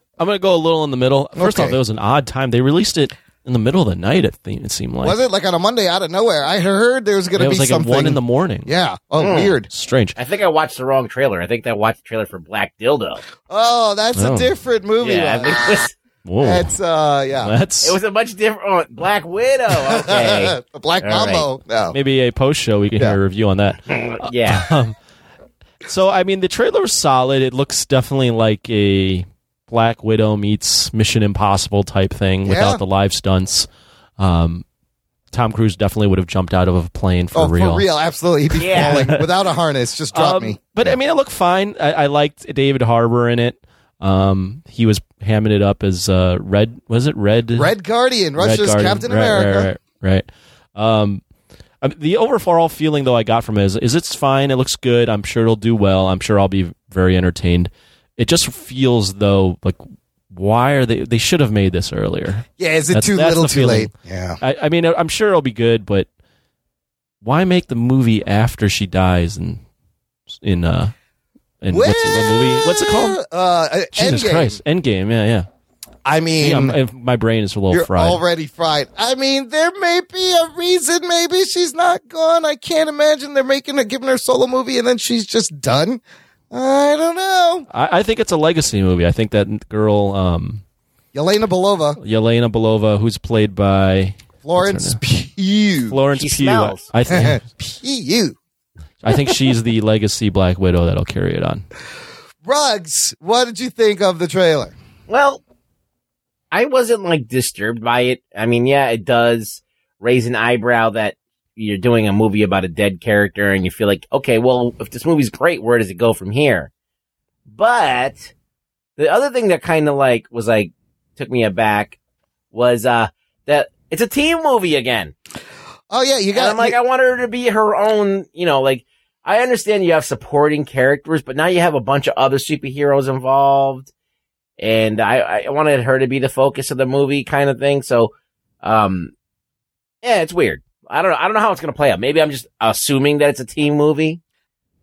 I'm going to go a little in the middle. First Okay. off, it was an odd time. They released it in the middle of the night, it, th- it seemed like. Was it like on a Monday out of nowhere? I heard there was going Yeah, to it be was like something. at 1 in the Hmm. morning. yeah. Oh, weird. Strange. I think I watched the wrong trailer. I think I watched the trailer for Black Dildo. Oh, that's a Oh. different movie. Yeah, I Ryan. think it was, Whoa. That's, that's uh, yeah. it was a much different oh, Black Widow. Okay, the Black All right. Mambo. No. maybe a post show we can hear a review on that. yeah. Um, so, I mean, the trailer was solid. It looks definitely like a Black Widow meets Mission Impossible type thing Yeah. without the live stunts. Um, Tom Cruise definitely would have jumped out of a plane for oh, real. for real, absolutely. He'd be Yeah. falling without a harness. Just drop Um, me. But I mean, it looked fine. I, I liked David Harbour in it. Um, he was hamming it up as uh, Red. Was it Red? Red Guardian, Red Russia's Guardian. Captain Right, right, America. Right, right. Um, I mean, the overall feeling though I got from it is, is it's fine. It looks good. I'm sure it'll do well. I'm sure I'll be very entertained. It just feels though like why are they? They should have made this earlier. Yeah, is it That's- too that's little, the too feeling. late? Yeah. I, I mean, I'm sure it'll be good, but why make the movie after she dies in in uh in what's it, the movie? What's it called? Uh, uh, Jesus Endgame. Christ, Endgame. Yeah, yeah. I yeah mean, I'm- I- my brain is a little you're fried. already fried. I mean, there may be a reason. Maybe she's not gone. I can't imagine they're making her, giving her a solo movie, and then she's just done. I don't know. I, I think it's a legacy movie. I think that girl, um, Yelena Belova, Yelena Belova, who's played by Florence Pugh. Florence She Pugh. smells. I think Pugh. I think she's the legacy Black Widow that'll carry it on. Rugs, what did you think of the trailer? Well, I wasn't like disturbed by it. I mean, yeah, it does raise an eyebrow that you're doing a movie about a dead character and you feel like, okay, well, if this movie's great, where does it go from here? But the other thing that kind of like was like took me aback was uh that it's a team movie again. Oh yeah, you And got I'm like, I want her to be her own, you know, like, I understand you have supporting characters, but now you have a bunch of other superheroes involved. And I, I wanted her to be the focus of the movie kind of thing. So, um, yeah, it's weird. I don't know. I don't know how it's going to play out. Maybe I'm just assuming that it's a team movie.